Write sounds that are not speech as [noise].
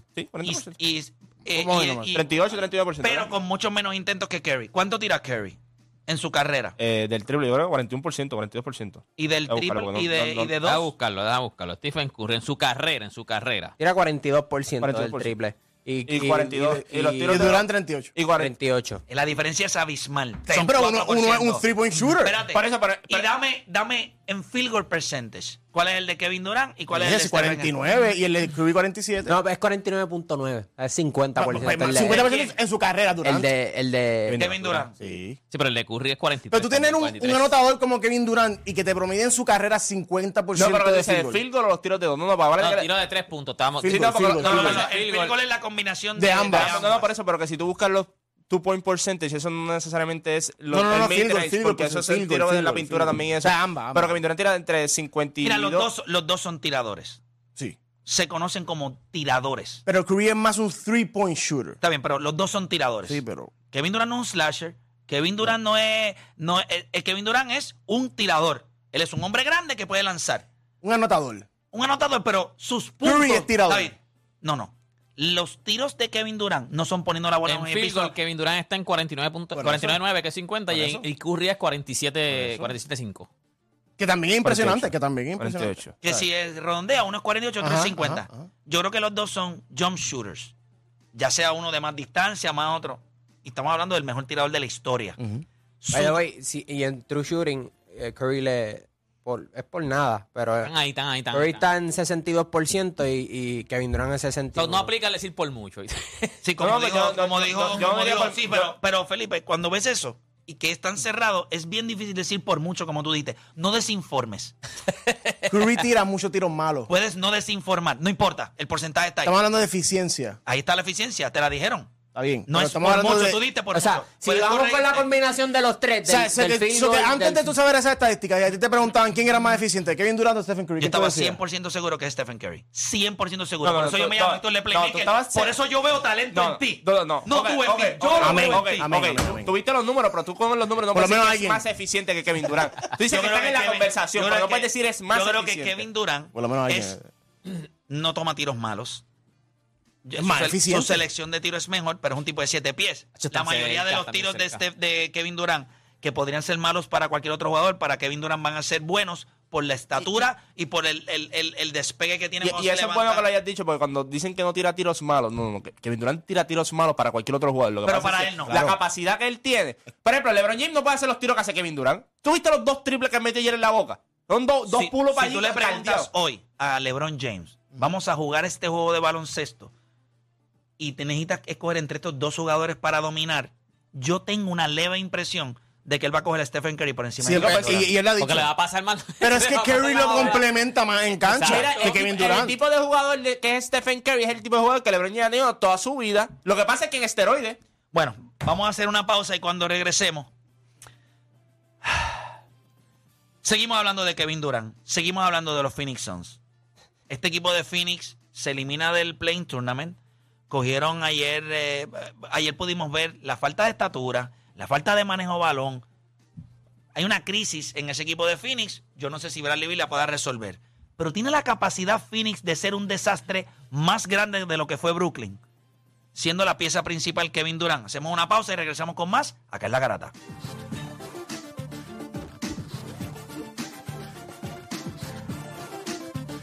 Sí, Y, 40%. y- eh, ¿Cómo y- es nomás? y- 38, 39%. pero con mucho menos intentos que Curry. ¿Cuánto tira Curry en su carrera? Eh, del triple yo creo 41%, 42%. Y del a buscarlo, triple porque y no- de, no- y de Deja dos. buscarlo, deja buscarlo. Stephen Curry en su carrera, en su carrera. Tira 42% del 42%. triple. Y, Y 42. Y, Y los Y tiros de- Durant 38. Y 40. 38. Eh, La diferencia es abismal. Son pero uno, uno es 4%. un three-point shooter. Espérate. Por eso, para- para- y dame, dame en field goal percentage. ¿Cuál es el de Kevin Durant y cuál es el de Ese Stephen 49 y el de Curry 47. No, es 49.9. Es 50%. Pa- pa- pa- el, de- 50% en su carrera, Durant. el de, el de- Kevin Durant. Sí. Sí, pero el de Curry es 43. Pero tú tienes un, un 43. anotador como Kevin Durant y que te promedie en su carrera 50% No, pero tú de dices, field ¿el goal. field goal o los tiros de dos? No, no, para No, tiro de tres puntos. Estábamos. Field Sí, no, goal, porque- field No, goal, no, no, field goal. El field goal es la combinación De ambas. No, no, por eso, pero que si tú buscas los two point percentage, eso no necesariamente es lo, No, no, pues, el no, mid field goal, range, field goal, porque eso pues es field el goal, tiro de field la goal, pintura field goal. también. O Eso. sea, ambas, ambas. Pero que Durant tira entre 50 y Mira, los dos, los dos son tiradores. Sí. Se conocen como tiradores. Pero Curry es más un three-point shooter. Está bien, pero los dos son tiradores. Sí, pero. Kevin Durant no es un slasher. Kevin Durant no, es. No es- eh, eh, Kevin Durant es un tirador. Él es un hombre grande que puede lanzar. Un anotador. Un anotador, pero sus Curry puntos. es tirador. Está bien. No, no. Los tiros de Kevin Durant no son poniendo la bola En el field piso. goal, Kevin Durant está en 49 puntos, 49.9, que es 50, y, en- y Curry es 47, 47.5. Que también es impresionante, que también es impresionante. 48. Que si es redondea, uno es 48, otro es Ajá, 50. ajá, ajá. Yo creo que los dos son jump shooters. Ya sea uno de más distancia, más otro. Y estamos hablando del mejor tirador de la historia. Su- By the way, sí, y en True Shooting, eh, Curry le. por- es por nada, pero. Están ahí, están ahí, están Curry ahí, están está en 62% y, y Kevin Durant en 61%. So, no aplica el decir por mucho. Sí, como No, no, dijo, yo- no, como yo- dijo, yo- yo como no dijo, diría por- sí, yo- pero, pero Felipe, cuando ves eso y que es tan cerrado, es bien difícil decir por mucho, como tú dijiste. No desinformes. Curry tira muchos tiros [laughs] malos. Puedes no desinformar, no importa, el porcentaje está ahí. Estamos hablando de eficiencia. Ahí está la eficiencia, te la dijeron. Está bien. No pero es por estamos hablando mucho, de- tú diste por o sea, mucho. si Puedes vamos con la corregirte. combinación de los O tres, del, sea, eso del que- field eso que goal, antes del- de tú saber esas estadísticas, y a ti te preguntaban quién era más eficiente, Kevin Durant o Stephen Curry. Yo ¿Quién te estaba decía? 100% seguro que es Stephen Curry. 100% seguro. No, no, por tú- eso yo me llamo no, Héctor Le no, tú Playmaker. estabas- por eso yo veo talento No, en ti. no, no. No Ok, tú en ok, ti. Yo lo ok, veo ok, en ti. amén, ok. amén, amén. Tuviste los números, pero tú con los números no Por lo puedes menos decir que alguien. es más eficiente que Kevin Durant. Tú Yo dices que creo están en la Kevin- conversación, yo pero creo no puedes que- decir es más Yo creo que eficiente. Kevin Durant Por lo menos alguien. es no toma tiros malos. Es más su, sele- eficiente. su selección de tiro es mejor, pero es un tipo de siete pies. Hacho, La tan mayoría de cerca, los también tiros de, cerca. Steph- de Kevin Durant, que podrían ser malos para cualquier otro jugador, para Kevin Durant van a ser buenos por la estatura y, por el, el- el- el despegue que tiene Y, cuando y eso se es levanta. bueno que lo hayas dicho, porque cuando dicen que no tira tiros malos, no, no, no, que Kevin Durant tira tiros malos para cualquier otro jugador. Lo que Pero pasa para es que él no. La Claro. capacidad que él tiene. Por ejemplo, LeBron James no puede hacer los tiros que hace Kevin Durant. ¿Tú viste los dos triples que metió ayer en la boca? Son dos dos Si- pulos para Si allí, tú le preguntas caldeado. hoy a LeBron James, vamos a jugar este juego de baloncesto y te necesitas escoger entre estos dos jugadores para dominar, yo tengo una leve impresión de que él va a coger a Stephen Curry por encima Siempre- de Kevin Durant. y, y él ha dicho. Porque le va a pasar mal. Pero es le [laughs] que [laughs] va a pasar Curry la lo bola. complementa más en cancha Mira, que el Kevin tipo- El Durant. tipo de jugador de- que es Stephen Curry es el tipo de jugador que LeBron James ha tenido toda su vida. Lo que pasa es que en esteroides. Bueno, vamos a hacer una pausa y cuando regresemos. Seguimos hablando de Kevin Durant. Seguimos hablando de los Phoenix Suns. Este equipo de Phoenix se elimina del Playing Tournament. Cogieron ayer. eh, ayer pudimos ver la falta de estatura, la falta de manejo de balón. Hay una crisis en ese equipo de Phoenix. Yo no sé si Bradley Beal la pueda resolver. Pero tiene la capacidad Phoenix de ser un desastre más grande de lo que fue Brooklyn siendo la pieza principal Kevin Durant. Hacemos una pausa y regresamos con más. Acá es la garata.